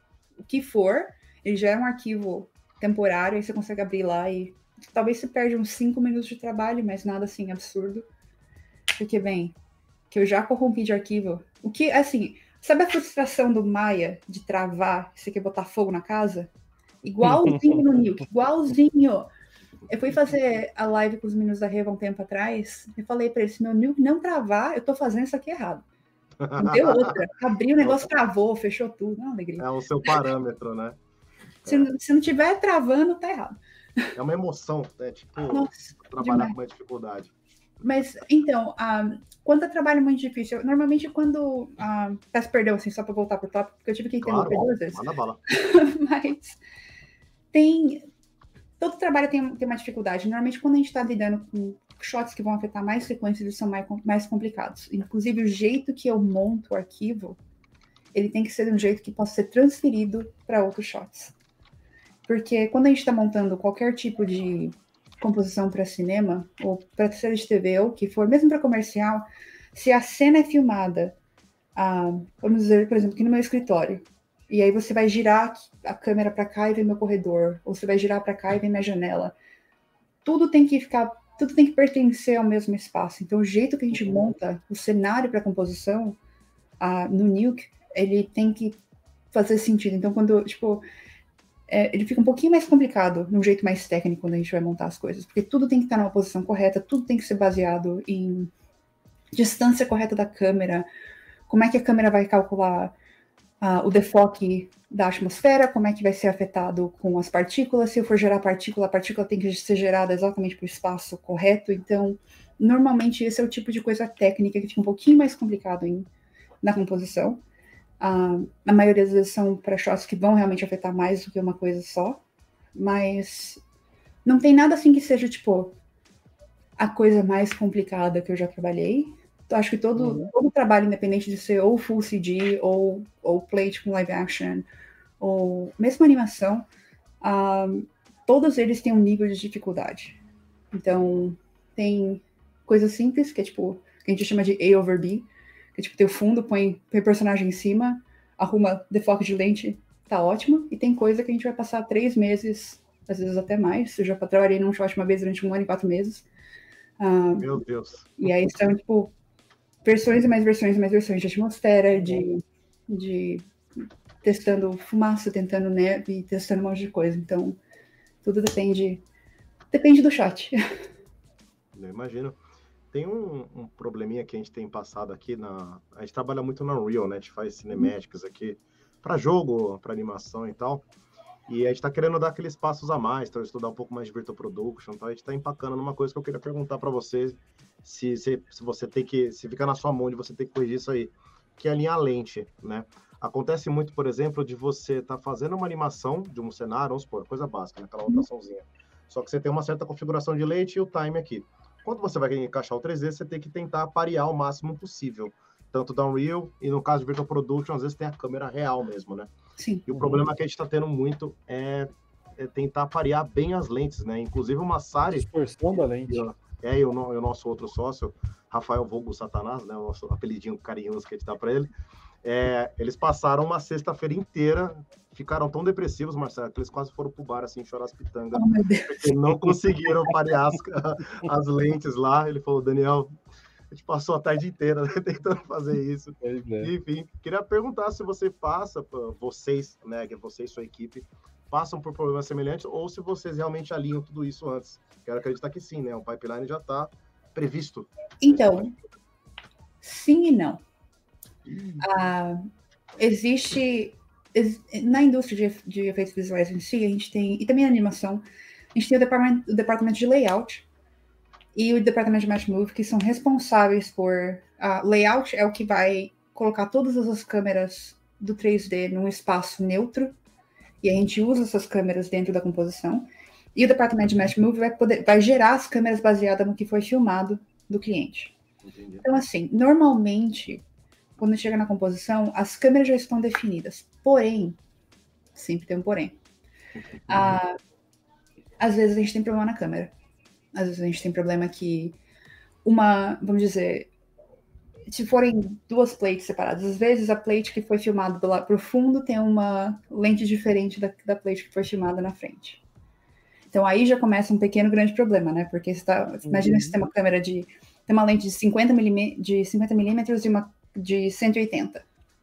o que for, ele gera um arquivo temporário e você consegue abrir lá e talvez você perde uns 5 minutos de trabalho, mas nada assim absurdo. Porque bem, que eu já corrompi de arquivo. O que assim, Sabe a frustração do Maia de travar, você quer botar fogo na casa? Igualzinho no Milk, igualzinho. Eu fui fazer a live com os meninos da Reva um tempo atrás. Eu falei para eles: se meu Milk não travar, eu tô fazendo isso aqui errado. Não deu outra. Abriu o negócio, travou, fechou tudo. Não, alegria. É o seu parâmetro, né? Se, é. se não tiver travando, tá errado. É uma emoção, né? Tipo, Nossa, trabalhar demais. com uma dificuldade. Mas, então, um, quando eu trabalho muito difícil, normalmente quando. Um, peço perdão, assim, só para voltar para o tópico, porque eu tive que interromper claro, duas vezes. Manda bala. Mas tem. Todo trabalho tem, tem uma dificuldade. Normalmente, quando a gente está lidando com shots que vão afetar mais sequências, eles são mais, mais complicados. Inclusive, o jeito que eu monto o arquivo, ele tem que ser de um jeito que possa ser transferido para outros shots. Porque quando a gente está montando qualquer tipo de composição para cinema, ou para série de TV, ou que for, mesmo para comercial, se a cena é filmada, ah, vamos dizer, por exemplo, aqui no meu escritório, e aí você vai girar a câmera para cá e ver meu corredor, ou você vai girar para cá e ver minha janela. Tudo tem que ficar, tudo tem que pertencer ao mesmo espaço. Então, o jeito que a gente monta o cenário para composição no Nuke, ele tem que fazer sentido. Então, quando, tipo, é, ele fica um pouquinho mais complicado, de um jeito mais técnico, quando a gente vai montar as coisas, porque tudo tem que estar numa posição correta, tudo tem que ser baseado em distância correta da câmera, como é que a câmera vai calcular uh, o defoque da atmosfera, como é que vai ser afetado com as partículas, se eu for gerar partícula, a partícula tem que ser gerada exatamente para o espaço correto, então, normalmente esse é o tipo de coisa técnica que fica um pouquinho mais complicado em, na composição, Uh, a maioria das vezes são para shots que vão realmente afetar mais do que uma coisa só, mas não tem nada assim que seja, tipo, a coisa mais complicada que eu já trabalhei. Acho que todo, uhum. todo trabalho, independente de ser ou full CG, ou, ou plate com live action, ou mesmo animação, uh, todos eles têm um nível de dificuldade. Então, tem coisas simples, que é tipo, que a gente chama de A over B, que tipo, tem o fundo, põe, põe o personagem em cima, arruma defoque de lente, tá ótimo. E tem coisa que a gente vai passar três meses, às vezes até mais. Eu já trabalhei num shot uma vez durante um ano e quatro meses. Uh, Meu Deus. E aí são, tipo, versões e mais versões e mais versões de atmosfera, de, de testando fumaça, tentando neve, testando um monte de coisa. Então, tudo depende depende do shot. Eu imagino. Tem um, um, probleminha que a gente tem passado aqui na. A gente trabalha muito na Unreal, né? A gente faz cinemáticas aqui para jogo, para animação e tal. E a gente está querendo dar aqueles passos a mais, então estudar um pouco mais de Virtual Production, então a gente está empacando numa coisa que eu queria perguntar para você, se, se, se, você tem que, se fica na sua mão de você tem que corrigir isso aí, que é alinhar a lente, né? Acontece muito, por exemplo, de você tá fazendo uma animação de um cenário, vamos supor, coisa básica, né? aquela rotaçãozinha. Só que você tem uma certa configuração de lente e o time aqui. Quando você vai encaixar o 3D, você tem que tentar parear o máximo possível. Tanto da Unreal, e no caso de Virtual Production, às vezes tem a câmera real mesmo, né? Sim. E o problema que a gente está tendo muito é, é, tentar parear bem as lentes, né? Inclusive o Massari... Distorção da lente. É, e o, o nosso outro sócio, Rafael Vogo Satanás, né? O nosso apelidinho carinhoso que a gente dá para ele. É, eles passaram uma sexta-feira inteira, ficaram tão depressivos, Marcelo, que eles quase foram pro bar assim, chorar as pitangas, oh, não conseguiram parear as, as, lentes lá. Ele falou, Daniel, a gente passou a tarde inteira né, tentando fazer isso. É. Enfim, queria perguntar se você passa, vocês, né, que você e sua equipe, passam por problemas semelhantes ou se vocês realmente alinham tudo isso antes. Quero acreditar que sim, né? O pipeline já está previsto. Então, sim e não. Ah, existe na indústria de, de, efeitos visuais em si, a gente tem, e também na animação, a gente tem o departamento, o departamento de layout e o departamento de match move, que são responsáveis por. Uh, layout é o que vai colocar todas as câmeras do 3D num espaço neutro, e a gente usa essas câmeras dentro da composição. E o departamento de match move vai, poder, vai gerar as câmeras baseadas no que foi filmado do cliente. Entendi. Então, assim, normalmente quando chega na composição, as câmeras já estão definidas. Porém, sempre tem um porém. Ah, às vezes a gente tem problema na câmera. Às vezes a gente tem problema que uma, vamos dizer, se forem duas plates separadas, às vezes a plate que foi filmada do lado pro fundo tem uma lente diferente da, da plate que foi filmada na frente. Então aí já começa um pequeno grande problema, né? Porque você tá, imagina uhum. se tem uma câmera de tem uma lente de 50 milímetros de 50 milímetros e uma de 180.